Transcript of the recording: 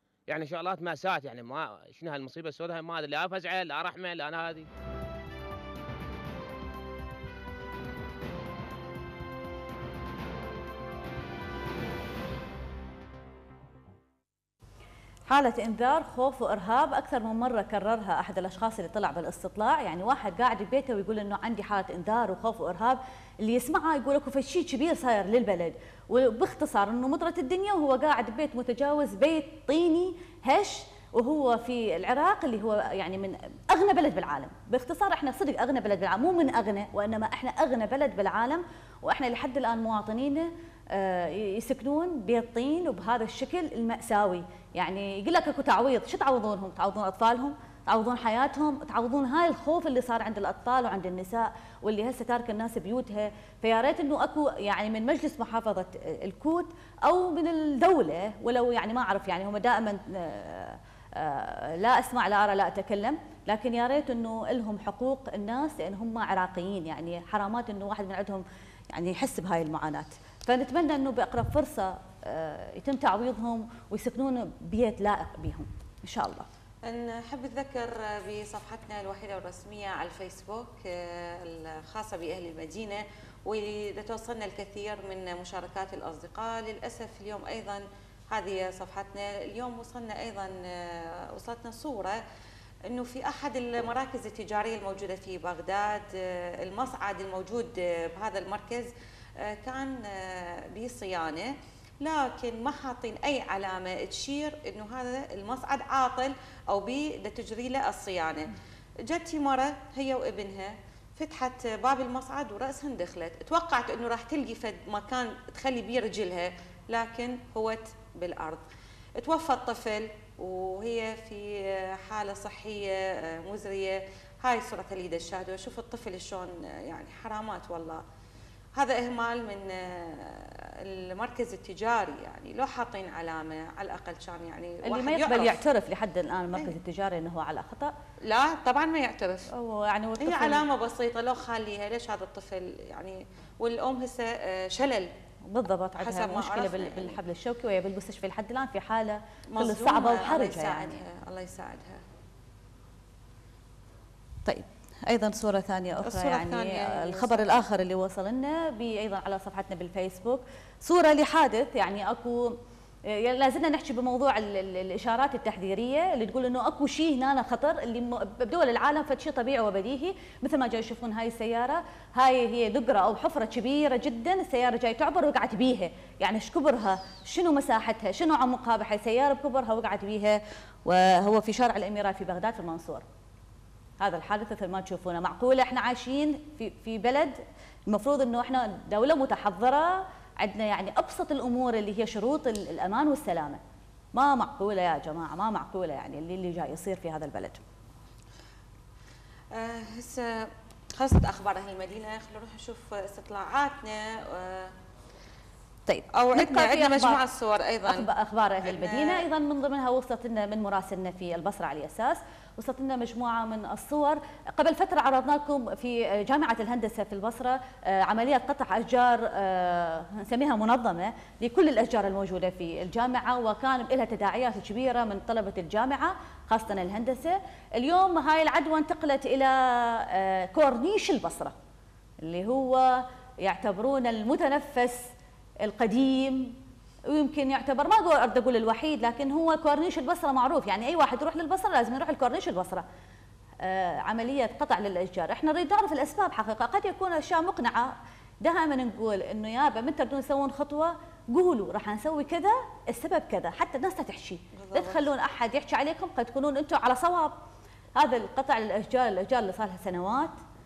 يعني شغلات ماساه يعني ما شنو هالمصيبة السوداء ما أدري لا فزعه لا رحمة لا هذه. حالة إنذار خوف وإرهاب أكثر من مرة كررها أحد الأشخاص اللي طلع بالاستطلاع. يعني واحد قاعد ببيته ويقول إنه عندي حالة إنذار وخوف وإرهاب. اللي يسمعها يقول لكم في شيء كبير صاير للبلد. وباختصار إنه مطرة الدنيا وهو قاعد ببيت متجاوز بيت طيني هش وهو في العراق اللي هو يعني من أغنى بلد بالعالم. باختصار إحنا صدق أغنى بلد بالعالم مو من أغنى وإنما إحنا أغنى بلد بالعالم. وإحنا لحد الآن مواطنينا يسكنون بيت طين وبهذا الشكل المأساوي. يعني يقول لك أكو تعويض. شو تعوضونهم؟ تعوضون أطفالهم؟ تعوضون حياتهم؟ تعوضون هاي الخوف اللي صار عند الأطفال وعند النساء واللي هسه تارك الناس بيوتها. فيا ريت إنه أكو يعني من مجلس محافظة الكوت أو من الدولة ولو يعني ما أعرف يعني هم دائما آه، آه، لا أسمع لا أرى لا أتكلم. لكن يا ريت إنه لهم حقوق الناس لأن هم عراقيين. يعني حرامات إنه واحد من عندهم يعني يحس بهاي المعاناة. فنتمنى إنه بأقرب فرصة آه، يتم تعويضهم ويسكنون بيت لائق بهم. إن شاء الله. نحب نذكر بصفحتنا الوحيدة والرسمية على الفيسبوك آه، الخاصة بأهل المدينة واللي توصلنا الكثير من مشاركات الأصدقاء. للأسف اليوم أيضا هذه صفحتنا اليوم وصلنا أيضا آه، وصلتنا صورة أنه في أحد المراكز التجارية الموجودة في بغداد المصعد الموجود بهذا المركز. كان آه، بصيانة لكن ما حاطين أي علامة تشير إنه هذا المصعد عاطل أو بي تجري له الصيانة. جتي مرة هي وابنها فتحت باب المصعد وراسها دخلت. توقعت إنه راح تلقي فد مكان تخلي بيه رجلها لكن هوت بالأرض. توفى الطفل وهي في حالة صحية مزرية. هاي صورة اليد الشاهدة. شوف الطفل شلون يعني حرامات والله. هذا إهمال من آه، المركز التجاري يعني لو حاطين علامة على الأقل كان يعني اللي ما يقبل يعرف. يعترف لحد الآن المركز إيه. التجاري إنه هو على خطأ؟ لا طبعا ما يعترف. هو يعني هي والطفل- علامة بسيطة لو خليها ليش هذا الطفل يعني والأم هسه آه، شلل. بالضبط عندها مشكله يعني. بالحبل الشوكي وهي بالمستشفى لحد الآن في حالة كل صعبة الله وحرجة يساعدها يعني الله يساعدها. طيب. أيضا صورة ثانية أخرى الصورة يعني الثانية اللي الخبر. الآخر اللي وصل لنا أيضا على صفحتنا بالفيسبوك. صورة لحادث يعني أكو يعني لازلنا نحكي بموضوع ال- ال- الإشارات التحذيرية اللي تقول إنه أكو شيء هنا خطر اللي بدول العالم فد شيء طبيعي وبديهي. مثل ما جاي يشوفون هاي السيارة هاي هي دقره أو حفرة كبيرة جدا السيارة جاي تعبر وقعت بيها. يعني إيش كبرها؟ شنو مساحتها؟ شنو عمقها بحي سيارة بكبرها وقعت بيها؟ وهو في شارع الاميرات في بغداد في المنصور هذا الحادث مثل ما تشوفونه. معقولة إحنا عايشين في في بلد المفروض إنه إحنا دولة متحضرة عندنا يعني أبسط الأمور اللي هي شروط ال- الأمان والسلامة. ما معقولة يا جماعة ما معقولة يعني اللي اللي جاي يصير في هذا البلد. آه، هسه خلصت أخبار أهل المدينة خلينا نروح نشوف استطلاعاتنا طيب أو عندنا عندنا مجموعة صور أيضا. أخبار أهل المدينة أيضا من ضمنها وصلت لنا من مراسلنا في البصرة على الاساس وصلت لنا مجموعة من الصور. قبل فترة عرضنا لكم في جامعة الهندسة في البصرة آه، عمليه قطع أشجار آه، نسميها منظمة لكل الأشجار الموجودة في الجامعة وكان لها تداعيات كبيرة من طلبة الجامعة خاصة الهندسة. اليوم هاي العدوى انتقلت إلى آه، كورنيش البصرة اللي هو يعتبرون المتنفس القديم ويمكن يعتبر ما أقول أرد أقول الوحيد لكن هو كورنيش البصرة معروف. يعني أي واحد يروح للبصرة لازم يروح لكورنيش البصرة. آه عملية قطع للإشجار. إحنا نريد نعرف الأسباب حقيقة. قد يكون أشياء مقنعة. دائما نقول إنه يابا من تردون تسوون خطوة؟ قولوا راح نسوي كذا السبب كذا. حتى الناس لا تحشي. لا. تخلون أحد يحكي عليكم. قد تكونون أنتم على صواب. هذا القطع الاشجار الإشجار اللي صار لها سنوات